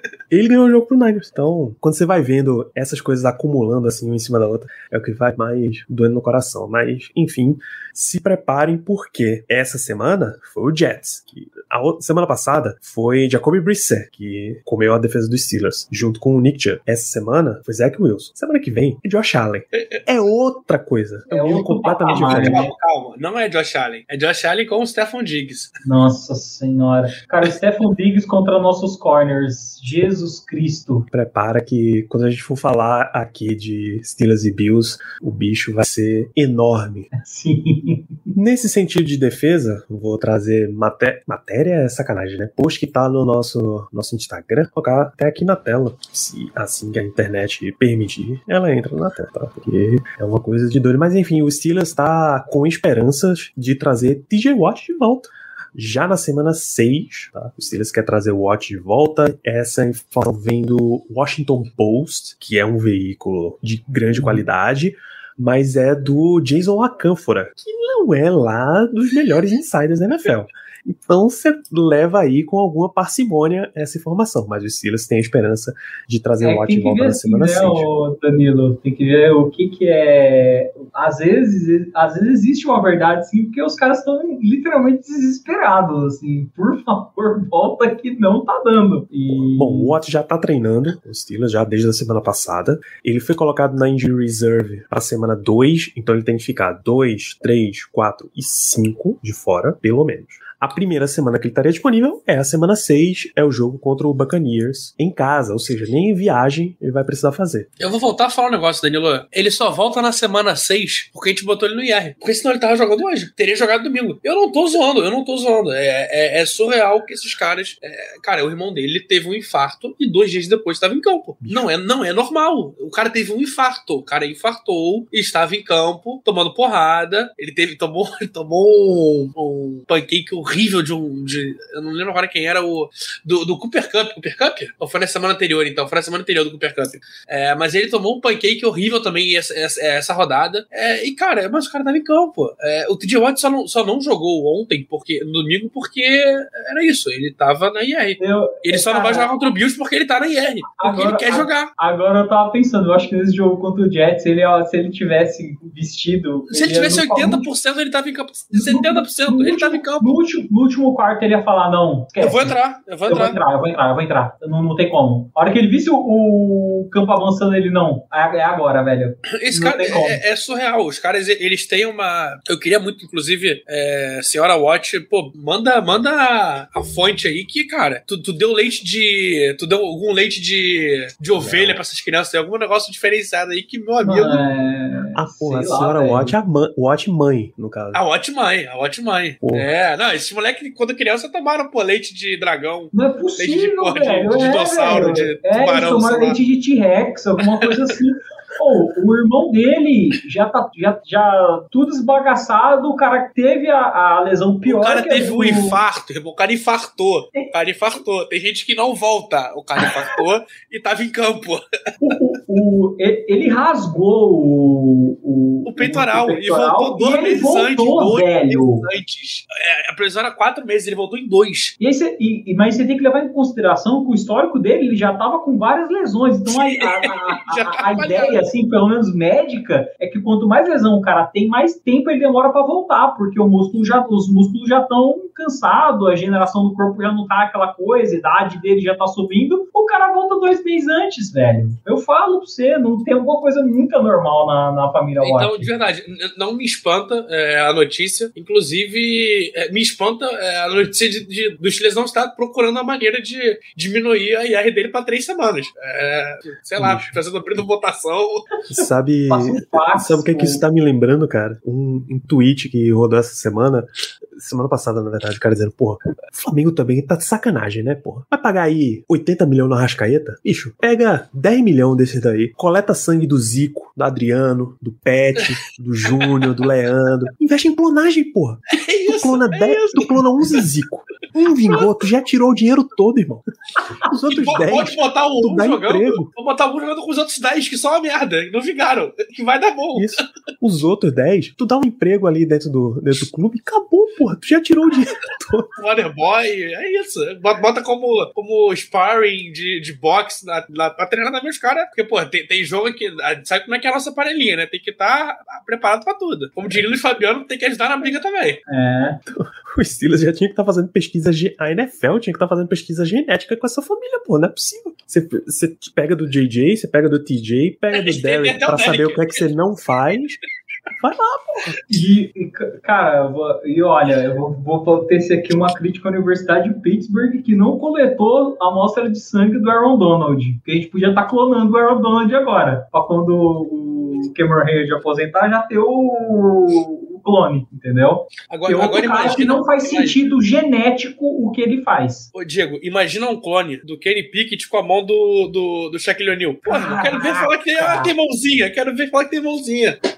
Ele ganhou o jogo pro Niners. Então, quando você vai vendo essas coisas acumulando assim, uma em cima da outra, é o que vai mais doendo no coração. Mas, enfim, se preparem porque essa semana foi o Jets. Que a outra, semana passada foi Jacoby Brissett, que comeu a defesa dos Steelers, junto com o Nick Chubb. Essa semana foi Zach Wilson. Semana que vem é Josh Allen. É outra coisa. É É um completamente diferente. né? Calma, calma. Não é Josh Allen. É Josh Allen com o Stephon Diggs. Nossa senhora. Cara, Stephen Diggs contra nossos corners. Jesus Cristo. Prepara que quando a gente for falar aqui de Steelers e Bills, o bicho vai ser enorme. Sim. Nesse sentido de defesa, vou trazer maté matéria é sacanagem, né? Post que tá no nosso, nosso Instagram, colocar até aqui na tela. Se assim que a internet permitir, ela entra na tela, tá? Porque é uma coisa de doido. Mas enfim, o Steelers tá com esperanças de trazer TJ Watt de volta. Já na semana 6, tá? O Steelers quer trazer o Watt de volta. Essa informação vem do Washington Post, que é um veículo de grande qualidade mas é do Jason Acanfora, que não é lá dos melhores insiders da NFL. Então você leva aí com alguma parcimônia essa informação, mas os Steelers têm a esperança de trazer o Watt tem de volta na assim, semana né, 6. ô, Danilo? Tem que ver o que que é. Às vezes, às vezes existe uma verdade, sim, porque os caras estão literalmente desesperados, assim. Por favor, volta que não tá dando. E... Bom, o Watt já tá treinando, o Steelers já desde a semana passada. Ele foi colocado na injury reserve para semana 2, então ele tem que ficar 2, 3, 4 e 5 de fora, pelo menos. A primeira semana que ele estaria disponível é a semana 6, é o jogo contra o Buccaneers em casa, ou seja, nem em viagem ele vai precisar fazer. Eu vou voltar a falar um negócio, Danilo. Ele só volta na semana 6 porque a gente botou ele no IR. Porque senão ele tava jogando hoje. Teria jogado domingo. Eu não tô zoando, eu não tô zoando. É, é, é surreal que esses caras. é, cara, o irmão dele teve um infarto e dois dias depois estava em campo. Não é, não é normal. O cara teve um infarto. O cara infartou e estava em campo, tomando porrada. Ele teve, tomou, tomou um, um pancake horrível de um. De, eu não lembro agora quem era o. Do, do Cooper Cup. Cooper Cup? Ou foi na semana anterior, então? Foi na semana anterior do Cooper Cup. É, mas ele tomou um pancake horrível também essa, essa, essa rodada. É, e, cara, mas o cara tava em campo. É, o TJ Watt só não, só não jogou ontem, porque, no domingo, porque era isso. Ele tava na IR. Eu, Ele só não vai jogar contra o Bills porque ele tá na IR. Porque Agora- ele quer a- jogar. Agora eu tava pensando, eu acho que nesse jogo contra o Jets, ele, ó, se ele tivesse vestido. Se ele ia tivesse no- 80%, ele tava em campo. 70%, ele tava em campo. No último, no último quarto ele ia falar: não, esquece. Eu vou entrar, eu vou Eu vou entrar. entrar, eu vou entrar, eu vou entrar. Não, não tem como. A hora que ele visse o, o campo avançando, ele não. É, é agora, velho. Esse Não cara tem como. é, é surreal. Os caras, eles têm uma. Eu queria muito, inclusive, é, senhora Watch, pô, manda, manda a, a fonte aí que, cara, tu, tu deu leite de. Tu deu algum leite de, de ovelha pra essas crianças, tem algum negócio diferenciado aí que, meu amigo. É, Ah, porra, a lá, senhora velho. Watt, é a Watt mãe, no caso. A Watch mãe, a Watch mãe. Porra. É, não, esses moleques, quando criança, tomaram, pô, leite de dragão. Não é Leite de possível, porra, de- velho. de é, dinossauro, velho. de é, tubarão, tomar sei lá. leite de T-Rex, alguma coisa assim. O irmão dele já tá já, já tudo esbagaçado, o cara teve a, a lesão pior. O cara teve um infarto, o cara infartou. O cara infartou. Tem gente que não volta. O cara infartou e tava em campo. O, o, ele rasgou o, o, peitoral, o peitoral e voltou dois meses voltou, antes. Dois velho. meses antes. É, a previsão era quatro meses, ele voltou em dois. E cê, e, mas você tem que levar em consideração que o histórico dele ele já tava com várias lesões. Então a, a, a, a ideia, assim, pelo menos médica, é que quanto mais lesão o cara tem, mais tempo ele demora para voltar, porque o músculo já, os músculos já estão cansados, a generação do corpo já não tá aquela coisa, a idade dele já tá subindo. O cara volta dois meses antes, velho. Eu falo pra você, não tem alguma coisa muito anormal na, na família Então, Watt. de verdade, não me espanta é, a notícia. Inclusive, é, me espanta é, a notícia de, de, do Chiles não estar procurando a maneira de diminuir a IR dele para três semanas. É, sei lá, fazendo a votação. Sabe, um sabe o que, é que isso tá me lembrando, cara? Um, um tweet que rodou essa semana semana passada, na verdade, o cara dizendo, porra, o Flamengo também tá de sacanagem, né, porra? Vai pagar aí 80 milhões na Rascaeta? Bicho, pega 10 milhões desses daí, coleta sangue do Zico, do Adriano, do Pet, do Júnior, do Leandro. Investe em clonagem, porra. É isso, tu clona, é 10, tu clona 11 Zico. Um vingou, tu já tirou o dinheiro todo, irmão. Os outros 10. Pode botar um, um jogando. Emprego. Vou botar um jogando com os outros 10, que são uma merda. Não vingaram. Que vai dar bom. Isso. Os outros 10, tu dá um emprego ali dentro do, dentro do clube e acabou, porra. Tu já tirou o dinheiro todo. Waterboy, é isso. Bota como, como sparring de, de boxe na, na, pra treinar também os caras. Porque, porra, tem, tem jogo que. Sabe como é que é a nossa panelinha, né? Tem que estar tá preparado pra tudo. Como diria o Fabiano, tem que ajudar na briga também. É. O Steelers já tinha que estar tá fazendo pesquisa. A NFL tinha que estar tá fazendo pesquisa genética com essa família, pô. Não é possível. Você, você pega do JJ, você pega do TJ, pega do Derek pra saber o que é que você não faz. Vai lá, pô. E, cara, vou, e olha, eu vou, vou ter aqui uma crítica à Universidade de Pittsburgh que não coletou a amostra de sangue do Aaron Donald. Que a gente podia estar tá clonando o Aaron Donald agora. Pra quando o Cameron Hayes aposentar, já ter o, clone, entendeu? Agora, Tem outro agora cara imagina, que não faz imagina. sentido genético o que ele faz. Ô, Diego, imagina um clone do Kenny Pickett com a mão do, do, do Shaquille O'Neal. Porra, eu quero ver falar que tem, ah, tem mãozinha, quero ver falar que tem mãozinha.